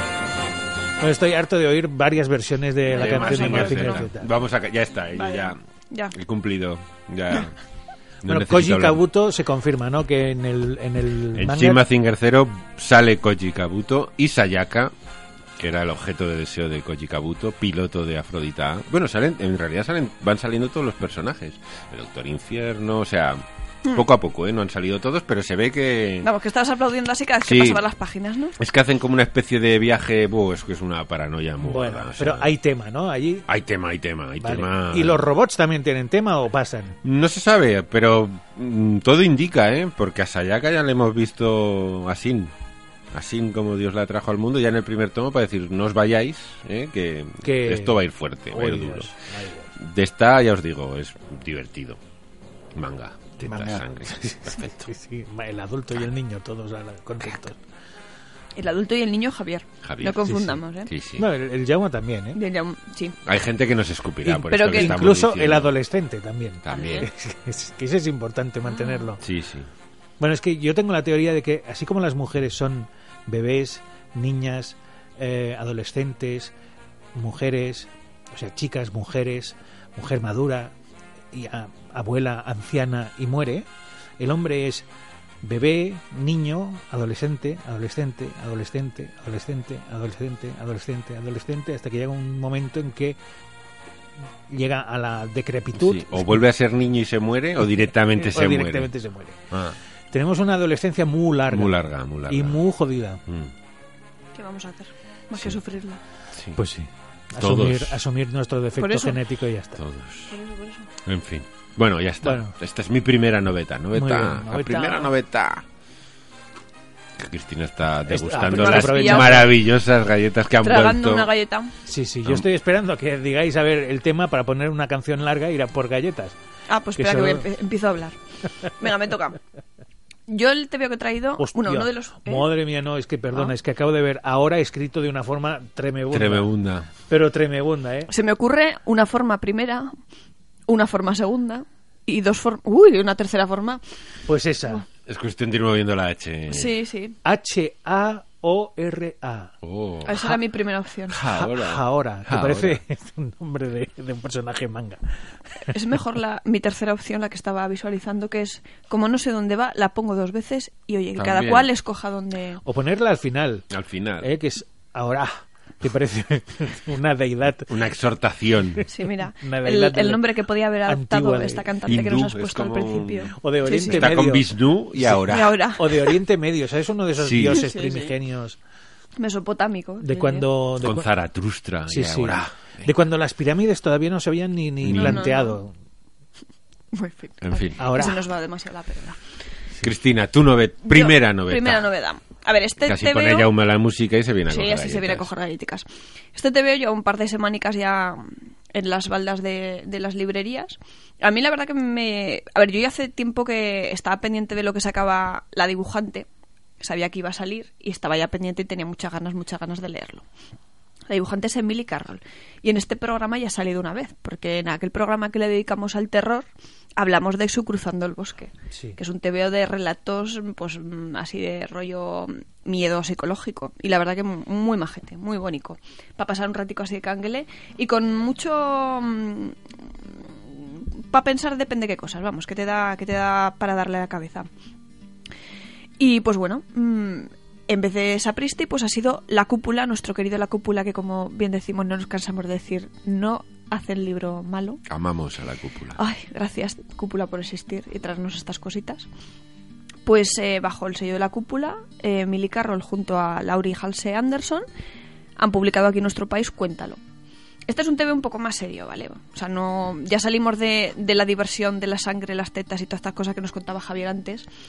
Bueno, estoy harto de oír varias versiones de Eh, la Además, canción de no, Mazinger no, no. Z. eh, Vamos a... ca- Ya está, yo Vale, ya... ya. He cumplido. Ya... No bueno, necesito Koji hablar. Kabuto se confirma, ¿no? Que en el, en el En manga- Shima Zinger 0 sale Koji Kabuto y Sayaka, que era el objeto de deseo de Koji Kabuto, piloto de Afrodita. A. Bueno, salen, en realidad salen, van saliendo todos los personajes. El Doctor Infierno, o sea, Hmm. poco a poco, ¿eh? No han salido todos, pero se ve que... Vamos, que estabas aplaudiendo así cada vez Sí. que pasaban las páginas, ¿no? Es que hacen como una especie de viaje, buh, es que es una paranoia muy Bueno, gorda, o sea, pero hay tema, ¿no? Allí. hay tema, hay tema, hay Vale. tema. ¿Y los robots también tienen tema o pasan? No se sabe, pero mm, todo indica, ¿eh? Porque a Sayaka ya le hemos visto así, así como Dios la trajo al mundo, ya en el primer tomo para decir, no os vayáis, ¿eh? que, Que- esto va a ir fuerte, va a ir Ay, duro. Dios, ay, Dios. De esta, ya os digo, es divertido. Manga, tetas, Manga. sangre. Perfecto. Sí, sí, el adulto y el niño, todos ahora contentos. El adulto y el niño Javier. Javier, no sí, sí. confundamos, ¿eh? Sí, sí. No, el, el Jauma también, ¿eh? Ya, ya, sí. Hay gente que nos escupirá Y- por pero esto que, que- estamos Incluso el diciendo. adolescente también. También. Es que eso es importante mantenerlo. Sí, sí. Bueno, es que yo tengo la teoría de que así como las mujeres son bebés, niñas, eh, adolescentes, mujeres, o sea, chicas, mujeres, mujer madura, y a- abuela, anciana y muere, el hombre es bebé, niño, adolescente, adolescente, adolescente, adolescente, adolescente, adolescente, adolescente, hasta que llega un momento en que llega a la decrepitud Sí, O vuelve a ser niño y se muere, o directamente o se directamente se muere. muere. Ah, Tenemos una adolescencia muy larga. muy larga, muy larga. Y muy jodida. Mm, ¿Qué vamos a hacer? Más Sí. que sufrirla. sí. Pues sí. Todos. Asumir, asumir nuestro Por defecto eso. genético y ya está. Todos. Por eso, por eso. En fin. Bueno, ya está. Bueno. Esta es mi primera noveta. Noveta. Muy bien, la noveta. primera noveta. Que Cristina está degustando aprovecha, las aprovecha. maravillosas galletas que han Tragando vuelto. una galleta. Sí, sí, Ah. yo estoy esperando a que digáis a ver el tema para poner una canción larga e ir a por galletas. Ah, pues Que espera que voy a solo- empe- empiezo a hablar. Venga, me toca. Yo el veo que he traído... Hostia, Bueno, uno de los... ¿eh? Madre mía, no, es que perdona, Ah. es que acabo de ver ahora escrito de una forma tremebunda. Tremebunda. Pero tremebunda, ¿eh? Se me ocurre una forma primera, una forma segunda y dos formas... Uy, una tercera forma. Pues esa. Es cuestión de ir moviendo la H. Sí, sí. H-A-O-R-A. Oh. Esa era mi primera opción. Ahora. Ahora, ¿te Ahora. parece un nombre de, de un personaje manga? Es mejor la, mi tercera opción, la que estaba visualizando, que es, como no sé dónde va, la pongo dos veces y oye, que cada También. cual escoja dónde... O ponerla al final, Al final. ¿eh? que es ahora. ¿Te parece una deidad? Una exhortación. Sí, mira, Una el, deidad de- el nombre que podía haber adaptado antigua de- esta cantante que hindú, nos has es puesto al como- principio. o de Sí, Oriente sí. Está con medio. Vishnu y ahora. Y ahora, O de Oriente Medio, ¿sabes? Uno de esos Sí. dioses Sí, sí. primigenios mesopotámico. de sí, cuando... De Con cu- Zaratustra Sí, y sí. ahora. De cuando las pirámides todavía no se habían ni, ni No, planteado. sí. Muy fin. En fin. Ahora. Se nos va demasiado la pelota. Cristina, tu novedad. Primera Yo- noveta. Primera novedad. A ver, este Casi te pone veo... ya una la música y se viene a Sí, coger así se viene a galletas. coger galletitas. Este te veo yo un par de semanicas ya en las baldas de, de las librerías. A mí la verdad que me... A ver, yo ya hace tiempo que estaba pendiente de lo que sacaba la dibujante. Sabía que iba a salir y estaba ya pendiente y tenía muchas ganas, muchas ganas de leerlo. La dibujante es Emily Carroll. Y en este programa ya ha salido una vez, porque en aquel programa que le dedicamos al terror hablamos de su Cruzando el Bosque, Sí. que es un tebeo de relatos pues mm, así de rollo mm, miedo psicológico. Y la verdad que mu- muy majete, muy bonito. Para pasar un ratico así de canguele y con mucho... mm, para pensar depende qué cosas, vamos, que te da, que te da para darle a la cabeza. Y pues bueno, mm, en vez de Sapristi, pues ha sido La Cúpula, nuestro querido La Cúpula, que como bien decimos, no nos cansamos de decir, no hace el libro malo. Amamos a la cúpula. Ay, gracias Cúpula por existir y traernos estas cositas. Pues eh, bajo el sello de la cúpula, eh, Milly Carroll junto a Laurie Halsey Anderson han publicado aquí en nuestro país Cuéntalo. Este es un TV un poco más serio, ¿vale? O sea, no, ya salimos de, de la diversión, de la sangre, las tetas y todas estas cosas que nos contaba Javier antes.